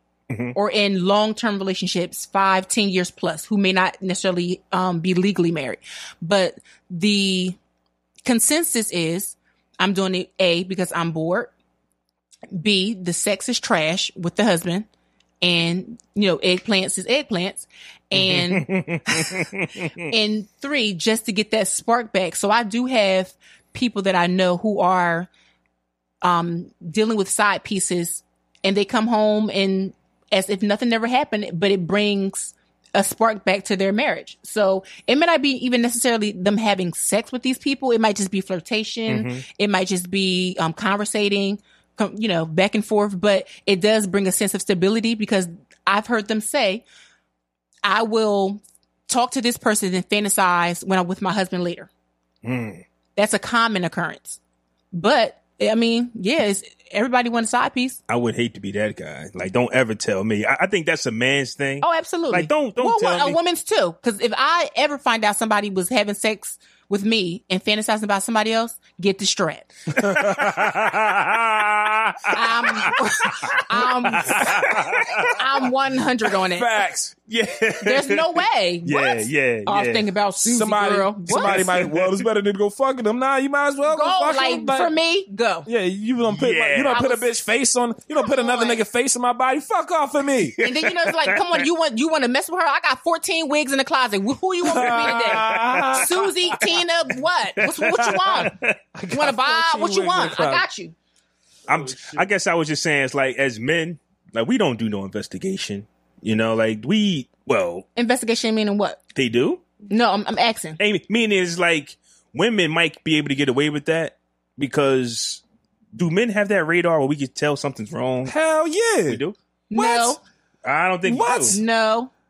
Mhm. or in long-term relationships, five, ten years plus, who may not necessarily um, be legally married, but the consensus is I'm doing it A because I'm bored. B, the sex is trash with the husband. And you know, eggplants is eggplants. And and three, just to get that spark back. So I do have people that I know who are um dealing with side pieces and they come home and as if nothing ever happened, but it brings a spark back to their marriage. So it may not be even necessarily them having sex with these people. It might just be flirtation. It might just be um, conversating, com- you know, back and forth. But it does bring a sense of stability because I've heard them say, I will talk to this person and fantasize when I'm with my husband later. Mm. That's a common occurrence. But I mean, yeah, it's, everybody wants a side piece. I would hate to be that guy. Like, don't ever tell me. I, I think that's a man's thing. Oh, absolutely. Like, don't- don't Well, tell well, me- a woman's too. Because if I ever find out somebody was having sex with me and fantasizing about somebody else, get the strap. I'm I'm, I'm 100 on it. Facts. Yeah. There's no way. Yeah, what? Oh, yeah, I was yeah. thinking about Susie somebody, girl. What? somebody might. Well, it's better than go fucking them. Nah, you might as well go, go fuck like them, but- for me. Go. Yeah, you don't put like, you don't I put a was- bitch face on. You don't put another on. nigga face on my body. Fuck off of me. And then you know it's like, come on, you want you want to mess with her? I got 14 wigs in the closet. Who you want me to be today? Susie, Tina, what? What's, what you want? You want to buy? 14 What you wigs in the want? I closet. got you. I'm. I guess I was just saying, it's like as men, like we don't do no investigation. You know, like we. Well, Investigation meaning what? they do. No, I'm, I'm asking. Amy, meaning is like women might be able to get away with that because do men have that radar where we could tell something's wrong? Hell yeah. We do. No, What? I don't think we What? do. no.